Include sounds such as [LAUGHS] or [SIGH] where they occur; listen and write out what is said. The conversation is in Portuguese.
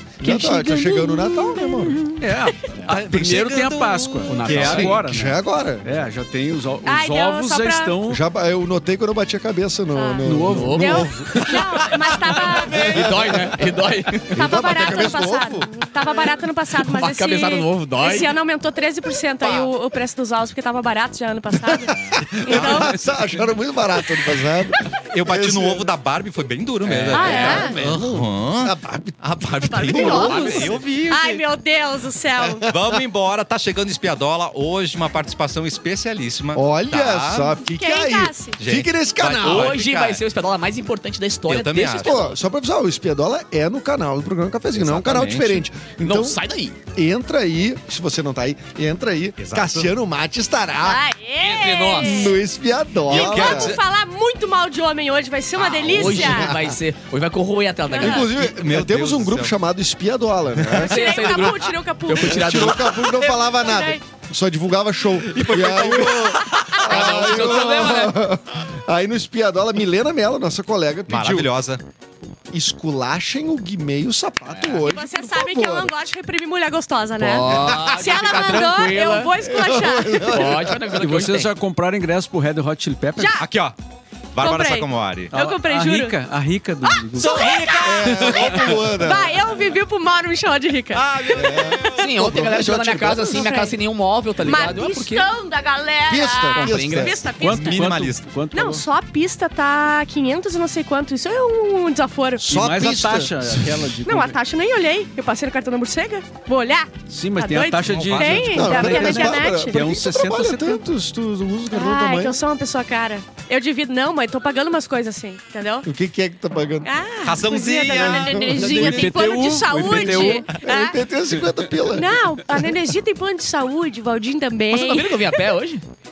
Que já tá, tá chegando o Natal, né, mano? É, Tá a- primeiro tem a chegando. Páscoa. O Natal Que é é agora, Que né? já é agora. É, já tem os, o- os Ah, então, ovos só já pra- estão Já, eu notei quando eu bati a cabeça no, Ah. no, No [LAUGHS] ovo. no- Deu- Não, mas tava, E dói, né? E dói. tava barato ano cabeça no passado. Tava barato ano passado, [LAUGHS] mas Uma esse... cabeçada no ovo dói. Esse ano aumentou 13% aí o, o preço dos ovos, porque tava barato já ano [LAUGHS] passado. Então... Ah, tá, Acharam muito barato ano passado. Eu bati no ovo da Barbie, foi bem duro mesmo. Ah, é? Aham. A Barbie- A Barbie Barbie tem tem ovo. ovos. Eu vi. Ai, meu Deus [LAUGHS] do céu. Vamos embora, tá chegando Espiadola. Hoje uma participação especialíssima. Olha Tá. só, fique Quem aí. nasce? Fique nesse vai- canal. vai Hoje ficar. vai ser o espetáculo mais importante da história Eu também desse acho. espetáculo. Pô, só pra avisar, o Espiadola é no canal do programa Cafezinho, não é um canal Exatamente. diferente. Então, Não, sai daí. entra aí, se você não tá aí, entra aí. Exato. Cassiano Mate estará Aê! Ah, nós. no Espiadola. E eu quero Vamos falar muito mal de homem hoje, vai ser uma Ah, delícia. Hoje vai ser. Hoje vai corroer a tela da galera. Inclusive, Meu eh, temos Deus um do grupo céu. chamado Espiadola, né? Eu sei, eu Tirei sei o do grupo. capu, tirei o capu. Eu fui tirar do Tirou o capuz e não falava nada. Tirei. Só divulgava show. E aí, Cada um com seu problema, né? aí no Espiadola, Milena Mello, nossa colega, pediu Maravilhosa. esculachem o Guimê e o sapato hoje. Vocês por sabem que eu favor." não gosto de reprimir mulher gostosa, né? Pode Se ela ficar mandou, tranquila. eu vou esculachar. [LAUGHS] Pode, ficar tranquila que E hoje vocês tem. já compraram ingresso pro Red Hot Chili Peppers? Já. Aqui, ó. Bárbara Comprei. Sacomori. Eu comprei, a juro. Ah, Rica, a rica do... do- Sou rica! Ó, Luana. Vai, eu vivi pro Mauro me chamar de rica. Ah, Sim, ontem a galera chegou na minha casa assim, minha casa sem nenhum móvel, tá ligado? Eu, ah, por quê? Mapistão da galera. É Pista, Comprei pista. ingresso. Pista, Quanto, pista. quanto, Minimalista. Quanto, Não, só a pista tá 500 e não sei quanto. Isso é um desaforo. E só a mais pista. a taxa, aquela de... Não, a taxa eu nem olhei. Eu passei no cartão da morcega. Vou olhar. Sim, mas Tá tem doido? a taxa de... Não de- Tem, Não, dá pra mas ver na Bárbara, internet. por É que uns tu 60, trabalha 70. tanto se tu usa o cartão do Ah, é que tamanho? eu sou uma pessoa cara. Eu divido, não, mãe, tô pagando umas coisas assim, entendeu? O que, que é que tá pagando? Ah, Raçãozinha. cozinha né? da dona Nenenzinha, O tem plano de IPTU, o saúde. IPTU. Ah, Eu tenho 50 pila. Não, a Nenenzinha tem plano de saúde, o Valdim também. Mas tá vocês não viram que eu vim a pé hoje?